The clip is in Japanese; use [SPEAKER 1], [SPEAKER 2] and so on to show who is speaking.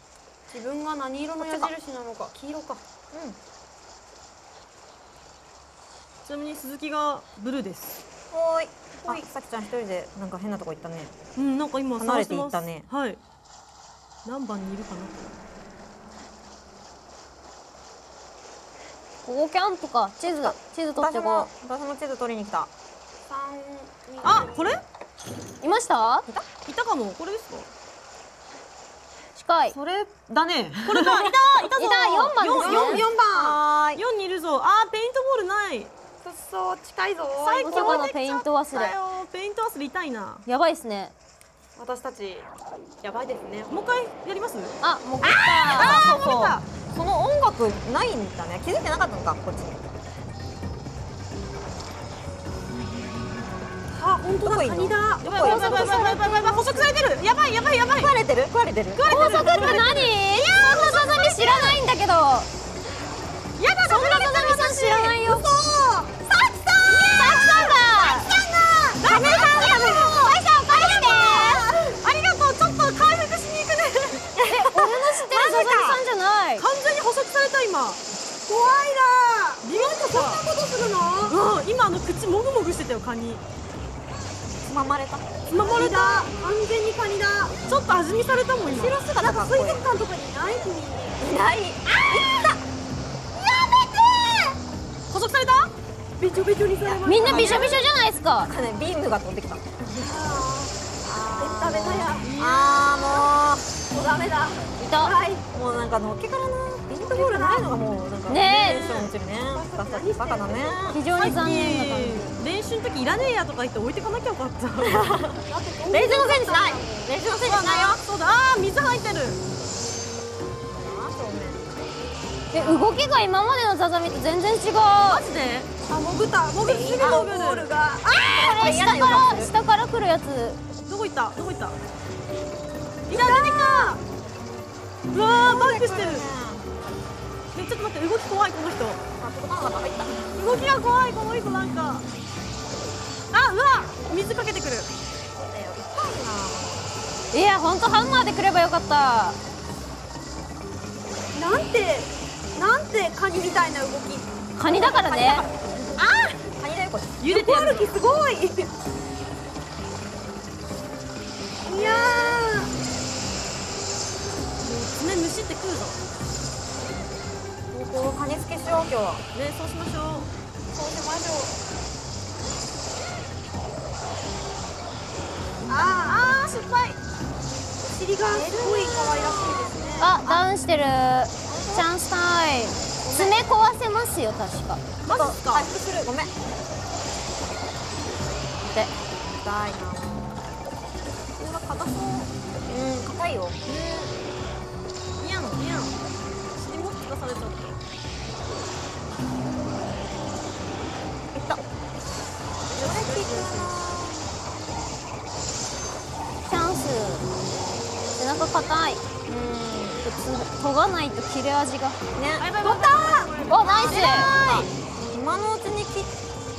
[SPEAKER 1] 自分が何色の矢印なのか。黄色か。
[SPEAKER 2] うん。
[SPEAKER 3] ちなみに鈴木がブルーです。
[SPEAKER 2] ほーい。あさきちゃん一人でなんか変なとこ行ったね。
[SPEAKER 3] うんなんか今
[SPEAKER 2] 離れてい
[SPEAKER 3] 探してます
[SPEAKER 2] ったね。
[SPEAKER 3] はい。何番にいるかな。
[SPEAKER 4] ここキャンプか。地図地図取って
[SPEAKER 2] 私も
[SPEAKER 4] こ
[SPEAKER 2] 私も地図取りに来た。
[SPEAKER 1] 三
[SPEAKER 3] あこれ？
[SPEAKER 4] ういました？
[SPEAKER 3] いた？かも。これですか？
[SPEAKER 4] 近い。
[SPEAKER 3] それだね。これか。いたいたぞ。
[SPEAKER 4] いた。四番ですね。
[SPEAKER 3] 四四番。
[SPEAKER 2] はーい。
[SPEAKER 3] 四にいるぞ。あーペイントボールない。
[SPEAKER 1] くっそ近いぞ。
[SPEAKER 3] 最
[SPEAKER 4] まさかのペイント忘れ。
[SPEAKER 3] ペイント忘れ痛いな。
[SPEAKER 4] やばいっすね。
[SPEAKER 1] 私たちやばいですね。
[SPEAKER 3] もう一回やります？
[SPEAKER 4] あもう来た
[SPEAKER 2] あそうそう。その音楽ないんだね。気づいてなかったのかこっちに
[SPEAKER 1] あ本当だ。カニだ。
[SPEAKER 3] やばいやばいやばいやばいやばい捕食されてる。やばいやばいやばい。
[SPEAKER 2] 食われてる？食われてる？
[SPEAKER 4] 高速って何いやそんなザザミ知らないんだけど。
[SPEAKER 3] やだ
[SPEAKER 4] そんなザザミさん知らないよ。
[SPEAKER 3] さきさん
[SPEAKER 4] さきさんだ。
[SPEAKER 3] ダメだ。
[SPEAKER 4] 返して返して
[SPEAKER 3] ありがとうちょっと回復しに行くね
[SPEAKER 4] 俺の知ってるザザミさんじゃない
[SPEAKER 3] 完全に捕食された今
[SPEAKER 1] 怖いな
[SPEAKER 3] ビビッとさ
[SPEAKER 1] ことするの
[SPEAKER 3] うん今あの口もぐもぐしてたよカニ
[SPEAKER 2] つままれた。
[SPEAKER 3] つままれた。
[SPEAKER 1] 完全にカニだ。
[SPEAKER 3] ちょっと味見されたもん今。
[SPEAKER 2] 後ろ姿かっこいい
[SPEAKER 1] 水族館とかにいない？君
[SPEAKER 2] いない。
[SPEAKER 3] 捕食された
[SPEAKER 1] べちょべちょにされまし
[SPEAKER 4] みんなびしょびしょじゃないですか。
[SPEAKER 2] かねビームが飛んできた。
[SPEAKER 1] たベタベタや
[SPEAKER 2] あ
[SPEAKER 1] もう。ダメだ。
[SPEAKER 4] いた
[SPEAKER 1] はい。
[SPEAKER 2] ーもうもうなんかのっけからなピントボールないのがも。うなんか
[SPEAKER 4] ねえ。
[SPEAKER 2] バカだね。
[SPEAKER 4] 非常に残念な感じ
[SPEAKER 3] 練習の時いらねえやとか言って置いてかなきゃよかった。
[SPEAKER 2] 練習のせいにしない。練習のせいにしないよ。
[SPEAKER 3] そうだ。あー水入ってる。
[SPEAKER 4] え動きが今までのザザミと全然違う。
[SPEAKER 3] マジで？
[SPEAKER 1] あ潜った潜るすぐ
[SPEAKER 3] あ
[SPEAKER 1] ボールがあ
[SPEAKER 4] これ下から下から来るやつ。
[SPEAKER 3] どこ行った？どこ行った？いた。出てきたうわーバックしてる。えちょっと待って動き怖いこの人。動きが怖いこの人なんか。あうわ水かけてくる。
[SPEAKER 2] い
[SPEAKER 4] いやほんとハンマーで来ればよかった。
[SPEAKER 1] なんてなんてカニみたいな動き。
[SPEAKER 4] カニだからね。
[SPEAKER 2] なカニだよこれ。
[SPEAKER 3] 茹でて
[SPEAKER 1] すごい。いや
[SPEAKER 3] 爪むしって食うぞ
[SPEAKER 2] 今日は
[SPEAKER 3] ねそうしましょう。
[SPEAKER 1] そうしましょうあ
[SPEAKER 3] あー失敗。
[SPEAKER 1] ーお尻がすごい可愛らしいですね。
[SPEAKER 4] あダウンしてる。チャンスタイム。爪壊せますよ確か。
[SPEAKER 3] マジか？
[SPEAKER 2] 回復するごめん。
[SPEAKER 4] で。
[SPEAKER 2] 痛いな。
[SPEAKER 3] これは硬そう。
[SPEAKER 2] うん硬いよ。
[SPEAKER 3] いやんいやん尻もつかされちゃった
[SPEAKER 4] ス背中硬い。うん。つ研がないと切れ味が。
[SPEAKER 2] ね。
[SPEAKER 3] バイバイバイバイ。
[SPEAKER 4] おナイス！
[SPEAKER 2] 今のうちに切っ